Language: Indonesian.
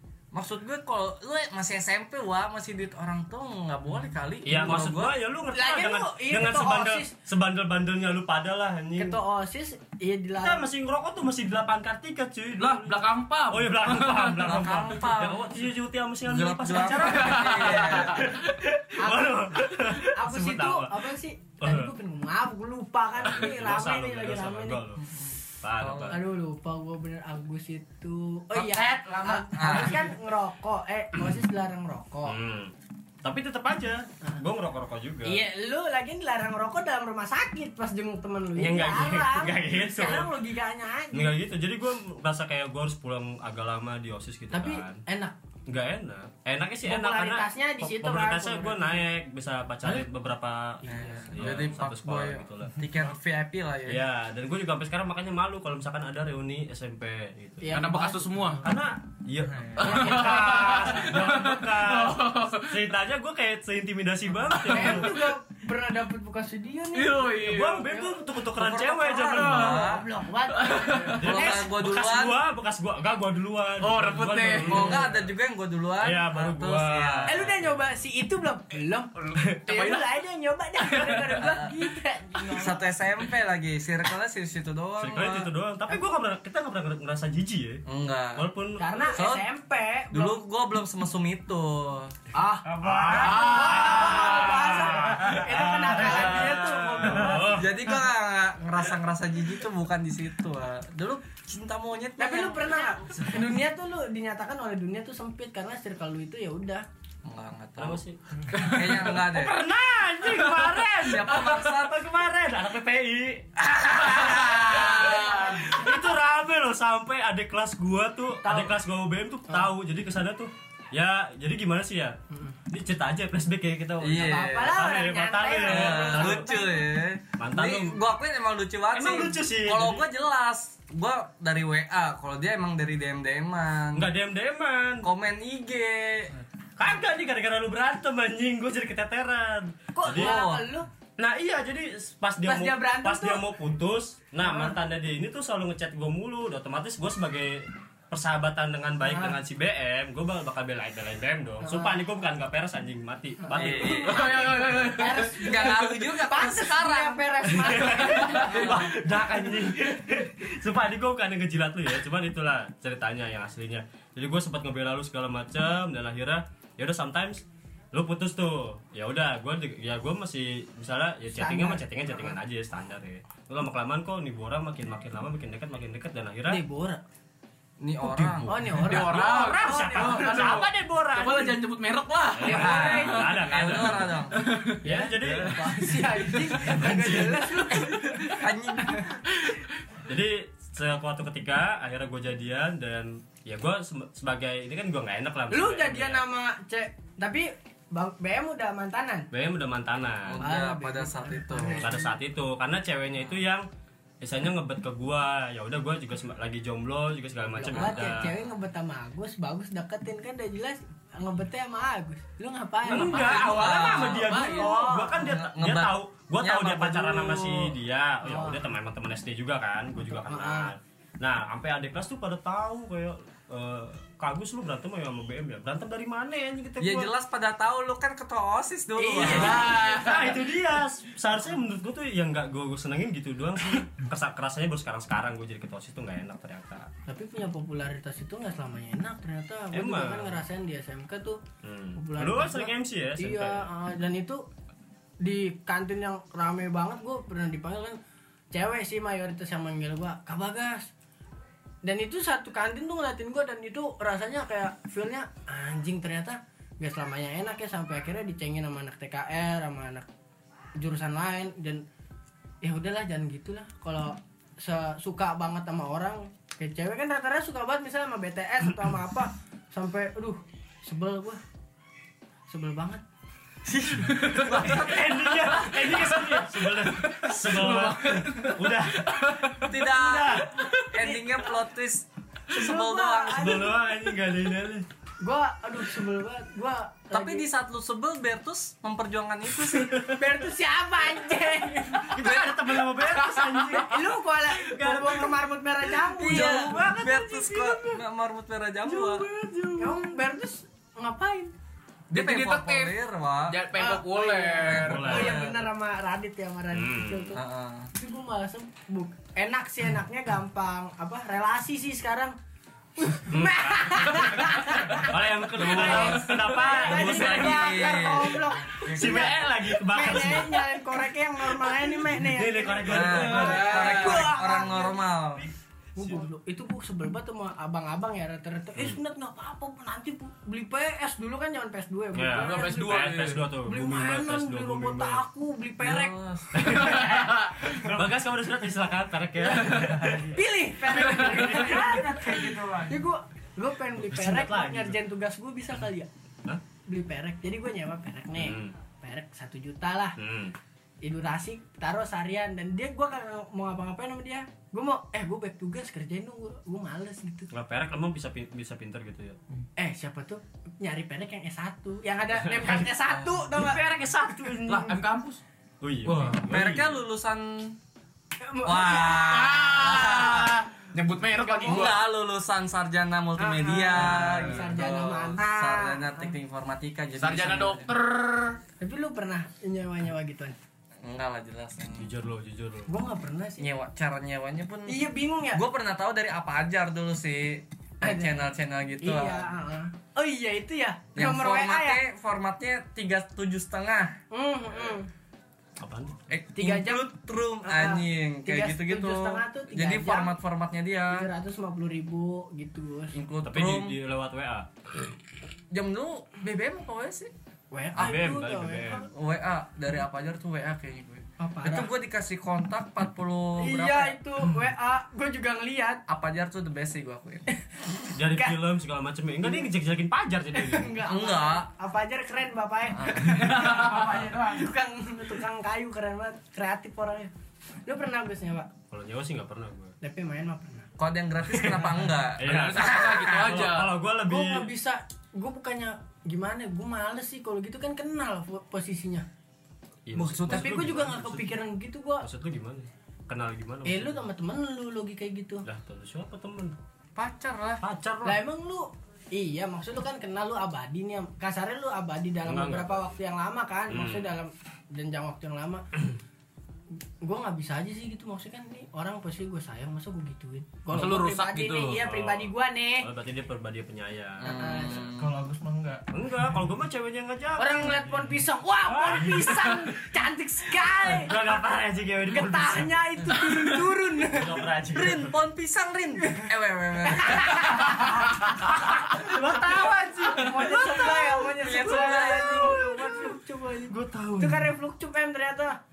Maksud gue kalau lu masih SMP wa masih duit orang tua nggak boleh kali. Iya Kalau maksud gua- gua ya lu ngerti lah Lagian dengan, lu, iya, dengan ketua sebandel OSIS. sebandel bandelnya lu pada lah anjing. Ketua OSIS iya Kita dilarang. masih ngerokok tuh masih di lapangan Kartika cuy. Lah, belakang pam. Oh iya belakang paham, belakang paham. Belakang paham. Ya Allah, cuci cuci sama si Andi gelap pas gelap. acara. Waduh. Aku Sebut situ nama. apa sih? Tadi gue pengen ngomong apa, gue lupa kan ini Dosa rame lu, nih lagi dosa rame lu, nih. gua lu. Parah, Oh. parah. Aduh lupa gue bener Agus itu. Oh iya, Eh, lama. Agus kan ngerokok, eh OSIS dilarang ngerokok. Hmm. Tapi tetap aja, gua ngerokok-rokok juga. Iya, lu lagi dilarang ngerokok dalam rumah sakit pas jenguk temen lu. Ya, nggak gitu, Dilarang. nggak gitu. Sekarang logikanya aja. Enggak gitu, jadi gua merasa kayak gua harus pulang agak lama di OSIS gitu Tapi kan. enak. Nggak enak. Enaknya sih enak karena Popularitasnya di situ kan, popularitasnya gua popularitas. naik bisa pacarin beberapa iya, Jadi ya. satu pak sekolah boy gitu lah. tiket VIP lah ya. Iya, dan gue juga sampai sekarang makanya malu kalau misalkan ada reuni SMP gitu. Iya, Karena bekas lu semua. Karena iya Nah, jangan bekas. Ceritanya gue kayak seintimidasi banget ya. Em juga pernah dapet bekas dia nih. Iya, Yoi. Gue ambil tuh tuker-tukeran cewek aja Tuker-tukeran. belum. Goblok banget. Nah, Kalau Eh, nggak gua bekas duluan. gua, bekas gua, enggak gua duluan. Oh, Gua rebut duluan, gua deh. Kalau duluan. enggak ada juga yang gue duluan. Iya, baru Terus, gua. ya. Eh lu udah nyoba si itu belum? Belum. Ya Cobain lu lah. aja yang nyoba dah gara-gara gua gitu. Satu SMP lagi, circle-nya situ-situ doang. Circle-nya Wak. itu doang. Tapi gua nggak pernah kita nggak pernah ngerasa jijik ya. Enggak. Walaupun Karena So, SMP Dulu gue belum semesum itu. ah apa? Ah. itu kenakalan dia tuh. Oh. Jadi gue ngerasa-ngerasa jijik tuh bukan di situ. Wak. Dulu cinta monyet. Tapi Wak. lu pernah nggak? dunia tuh lu dinyatakan oleh dunia tuh sempit karena circle lu itu ya udah. Enggak, enggak tahu. Kenapa sih? Kayaknya enggak Oh, deh. Pernah Nah, anjing kemarin. Siapa bangsat kemarin? Anak PPI. itu rame loh sampai ada kelas gua tuh, ada kelas gua UBM tuh tahu. Jadi kesana tuh ya jadi gimana sih ya ini cerita aja flashback ya kita Iya. apa-apa lah Matahari, orang nyantai matahari. lah. Eh, lucu ya Mantan Ini lu. gua akuin emang lucu banget Emang lucu sih. kalau Jadi- gua jelas gua dari WA kalau dia emang dari DM DM-an nggak dm dman komen IG kagak nih gara-gara lu berantem anjing gue jadi keteteran kok Jadi- kenapa lu Nah iya jadi pas dia Pas mau dia berantem pas dia tuh. mau putus, nah mantannya dia ini tuh selalu ngechat gue mulu, dan otomatis gue sebagai persahabatan dengan baik dengan si BM, gue bakal bakal belain belain BM dong. Sumpah nih gue bukan gak peres anjing mati, mati. Iya, harus nggak ngaruh juga pantas sekarang beres Dak anjing. Sumpah nih gue bukan yang ngejilat lu ya, cuman itulah ceritanya yang aslinya. Jadi gue sempat ngebela lu segala macam dan akhirnya ya udah sometimes lu putus tuh ya udah gue ya gue masih misalnya ya chattingnya mah chattingan chattingan aja ya standar ya lu lama kelamaan kok nih borang makin makin lama makin dekat makin dekat dan akhirnya Debora nih orang oh ini Dia orang orang. Orang, siapa siapa Deborah Coba lah jangan nyebut merek lah. Ya, nggak ada nggak Eh, ada lu orang dong ya jadi si anjing agak jelas lu anjing jadi suatu ketika akhirnya gue jadian dan ya gue se- sebagai ini kan gue nggak enak lah ya. lu sebagai jadian BM. nama C tapi Bang BM udah mantanan BM udah mantanan udah Iya, pada saat itu pada saat itu karena ceweknya itu yang biasanya ngebet ke gua ya udah gua juga sem- lagi jomblo juga segala macam Coba ya, ada cewek ngebet sama Agus, bagus deketin kan udah jelas ngebetnya sama Agus. Lu ngapain? enggak Ngapain? awalnya mah sama dia Ngapain? dulu Oh. gua kan dia Nge- dia ngebat- tahu gua tahu nyaman dia pacaran dulu. sama si dia oh, ya Oh. udah teman emang teman SD juga kan gua juga Betul. kenal nah sampai adik kelas tuh pada tahu kayak eh, kagus lu berantem ya sama BM ya berantem dari mana ya anjing kita ya gua. jelas pada tahu lu kan ketua osis dulu Iya. nah itu dia seharusnya menurut gue tuh yang nggak gue senengin gitu doang sih Kesa kerasanya baru sekarang sekarang gue jadi ketua osis tuh nggak enak ternyata Tapi punya popularitas itu nggak selamanya enak ternyata. Gue juga Emang. kan ngerasain di SMK tuh. Hmm. popularitas Lu gua- sering MC ya, SMK? Iya, eh, dan itu di kantin yang rame banget gue pernah dipanggil kan cewek sih mayoritas yang manggil gua Kak Bagas dan itu satu kantin tuh ngeliatin gua dan itu rasanya kayak feelnya anjing ternyata gak selamanya enak ya sampai akhirnya dicengin sama anak TKR sama anak jurusan lain dan ya udahlah jangan gitulah kalau se- suka banget sama orang kayak cewek kan rata-rata suka banget misalnya sama BTS atau sama apa sampai aduh sebel gua sebel banget endingnya endingnya sedih sebel sebel banget. udah tidak endingnya plot twist sebel doang sebel doang ini gak ada ini aja gua aduh sebel banget gua Iya. tapi di saat lu sebel Bertus memperjuangkan itu sih Ber tuh siapa anjing kita gak kan ada temen sama Bertus anjing lu kuala ngomong ke marmut merah jambu Iya, jauh banget Bertus kok marmut merah jambu. kamu Ber tuh ngapain Dia Dia pengen detektif. populer, Wak. Jangan pengen populer. Populer. oh yang bener sama Radit ya sama Radit Hmm. kecil tuh Heeh. tapi gua malah sembuk enak sih enaknya gampang apa relasi sih sekarang kalau yang kedua kenapa Tadi bos lagi. terbakar, goblok. si BL lagi Mek, kebakar nih, jalan koreknya yang normalnya nih Mek nih ini ya. korek Nah, korek-korek orang normal. Gua goblok. itu gue sebel banget sama abang-abang ya rata-rata Hmm. eh sunat nggak apa-apa Bu. nanti Bu, beli PS dulu kan jangan PS2 ya Bu. ya Udah PS, PS2. PS2 tuh beli booming banget mainan PS2 beli booming robot banget aku beli perek Bagas kamu udah sudah silakan tarik ya pilih perek kayak gitu bang jadi gue gue pengen beli Sunat perek lagi. ngerjain tugas gue bisa kali ya Hah? beli perek jadi gue nyewa perek nih Hmm. perek satu juta lah Hmm. durasi taruh seharian dan dia gue kagak mau ngapa-ngapain sama dia gue mau eh gue back tugas kerjain dong gue males gitu Nggak perek emang bisa pin- bisa pinter gitu ya Eh siapa tuh nyari pendek yang S1 Yang ada name cardnya satu tau gak? Merek S1 Lah, M kampus. Oh iya Wah, Mereknya lulusan Wah Wah. Nyebut merek lagi gua. Enggak, lulusan sarjana multimedia. Ah, gitu. sarjana mana? Sarjana teknik informatika jadi Sarjana bisa- dokter. Tapi lu pernah nyewa-nyewa gitu? gituan? Enggak lah jelas. Jujur lo, jujur lo Gue gak pernah sih Nyewa cara nyewanya pun Iya bingung ya? gue pernah tahu dari apa ajar dulu sih Kayak Ada. channel-channel gitu Iya lah. heeh. Oh iya itu ya? yang Nomor WA formatnya ya? formatnya tiga tujuh setengah Hmm, hmm. Apaan? Eh, Tiga jam. include room Ah, anjing tiga kayak gitu-gitu. tujuh setengah tuh tiga Jadi jam. format-formatnya dia 750 ribu gitu include Tapi di, room. di lewat WA Jam dulu BBM apa WA sih? WA itu BBM kali, tuh BBM. WA WA dari apa aja tuh WA kayaknya gue. apa itu gue dikasih kontak 40 berapa iya ya? itu WA gue juga ngeliat apa ajar tuh the best sih gue akuin Dari Enggak. film segala macam. Enggak dia ngejek-jekin pajar jadi. enggak Enggak. apa aja keren Ah. bapaknya Bapaknya doang. tukang tukang kayu keren banget kreatif orangnya lu pernah abisnya pak Kalau nyawa sih enggak pernah gue. tapi main mah pernah kalau ada yang gratis kenapa enggak Iya. gitu aja. Kalau- Kalau gue gue lebih nggak bisa gue bukannya gimana gue males sih kalau gitu kan kenal po- posisinya Iya, Maksud- tapi lu gue juga gimana? nggak Maksud- kepikiran gitu gue Maksud lu gimana? Kenal gimana? eh lu sama temen lu logika kayak gitu Lah, tahu siapa temen? pacar lah Pacar lah lah. emang lu iya maksud lu kan kenal lu abadi nih kasarnya lu abadi dalam Enggak, beberapa waktu yang lama kan Hmm. maksudnya dalam jenjang waktu yang lama gue nggak bisa aja sih gitu maksudnya kan nih orang pasti gue sayang masa gue gituin kalau Masa lu gua rusak pribadi gitu? nih, iya Oh. pribadi gue nih Nah, Oh, berarti dia perbadi penyayang. Kalau Agus mah enggak. Enggak, kalau gue mah ceweknya ngajak. orang ngeliat pohon pisang wah pohon pisang cantik sekali Gue gak pernah sih cewek di pohon pisang. getahnya itu turun-turun Gak pernah sih. Rin, pohon pisang Rin. Eh, weh, weh, weh. lo tahu sih maunya sebelah ya maunya sebelah ya coba fluktup aja Gue tahu. itu karena fluktup em ternyata